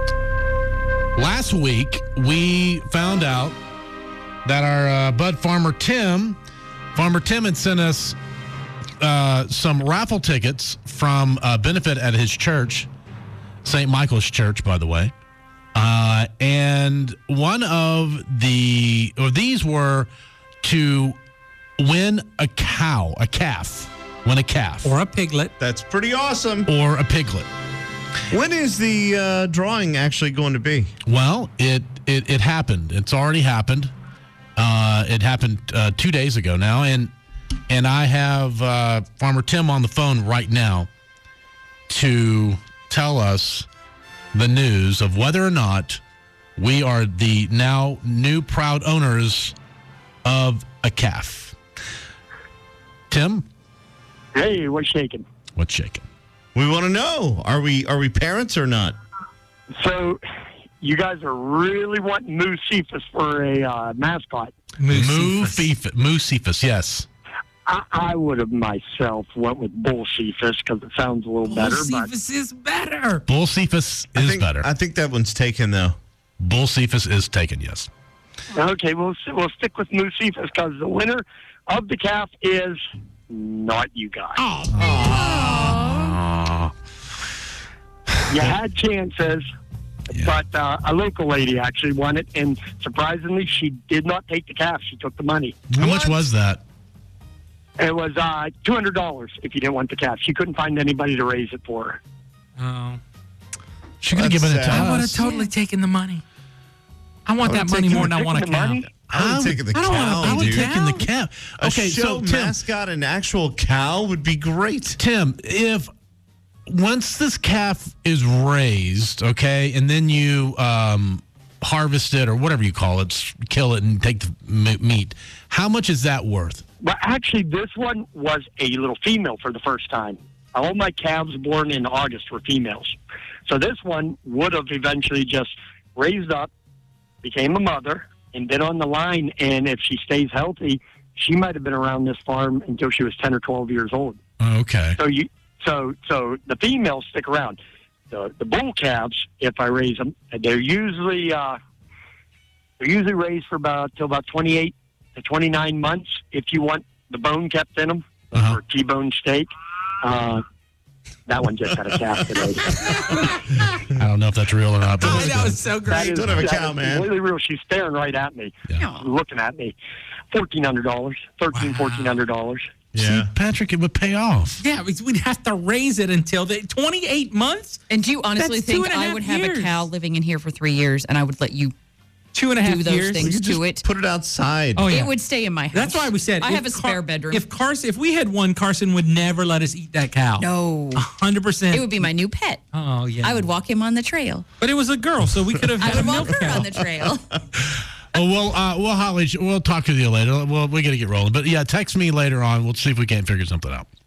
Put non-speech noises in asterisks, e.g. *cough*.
last week we found out that our uh, bud farmer Tim, Farmer Tim, had sent us uh, some raffle tickets from a benefit at his church, St. Michael's Church, by the way. Uh, and one of the, or these were to win a cow, a calf, win a calf, Or a piglet. That's pretty awesome. or a piglet. When is the uh, drawing actually going to be? Well, it it, it happened. It's already happened. Uh, it happened uh, two days ago now, and and I have uh, Farmer Tim on the phone right now to tell us the news of whether or not we are the now new proud owners of a calf. Tim, Hey, what's shaking? what's shaking? We want to know: Are we are we parents or not? So, you guys are really wanting Moose Cephas for a uh, mascot. Moo Cephas. Moo Cephas, yes. I, I would have myself went with Bull Cephas because it sounds a little better. But Cephas is better. Bull Cephas I is think, better. I think that one's taken though. Bull Cephas is taken, yes. okay, we'll s- we'll stick with Moose Cephas because the winner of the calf is not you guys. Aw. You had chances, but uh, a local lady actually won it, and surprisingly, she did not take the calf. She took the money. How much was that? It was uh, two hundred dollars if you didn't want the calf. She couldn't find anybody to raise it for. her. Oh. She could have That's given it to sad. I would us. have totally taken the money. I want I that would've money taken more than I Taking want a the cow. money? would- I would have taken the I don't wanna- cow. I I would would dude. take- taken the Cow? cow. a Okay, show so Tim, mascot, an actual cow would be great. Tim, if once this calf is raised, okay, and then you um, harvest it or whatever you call it, s- kill it and take the m- meat, how much is that worth? Well, actually, this one was a little female for the first time. All my calves born in August were females. So this one would have eventually just raised up, became a mother, and been on the line. And if she stays healthy, she might have been around this farm until she was 10 or 12 years old. Okay. So you, so so the females stick around. The the bull calves, if I raise them, they're usually uh, they're usually raised for about till about twenty eight to twenty nine months. If you want the bone kept in them Uh-huh. or T bone steak, uh, that one just had a calf today. *laughs* I don't know if that's real or not, but Oh, it's *laughs* that good. was so That great. Don't have a that cow, is man. Completely real. She's staring right at me, Yeah. looking at me. Fourteen hundred dollars, thirteen, Wow. fourteen hundred dollars. See, Patrick, it would pay off. Yeah, because we'd have to raise it until the 28 months, And do you honestly That's two think and a I half would have years. a cow living in here for three years and I would let you? two and a Do half those years. things. You just to it. Put it outside. Oh, yeah. It would stay in my house. That's why we said I if have a Car- spare bedroom. If Carson, if we had one, Carson would never let us eat that cow. *laughs* no, hundred percent. it would be my new pet. Oh yeah. I would walk him on the trail. But it was a girl, so we could have. I had would a walk milk her cow. on *laughs* the trail. Oh, well, uh, well, Holly, we'll talk to you later. Well, we got to get rolling. But yeah, text me later on. We'll see if we can't figure something out.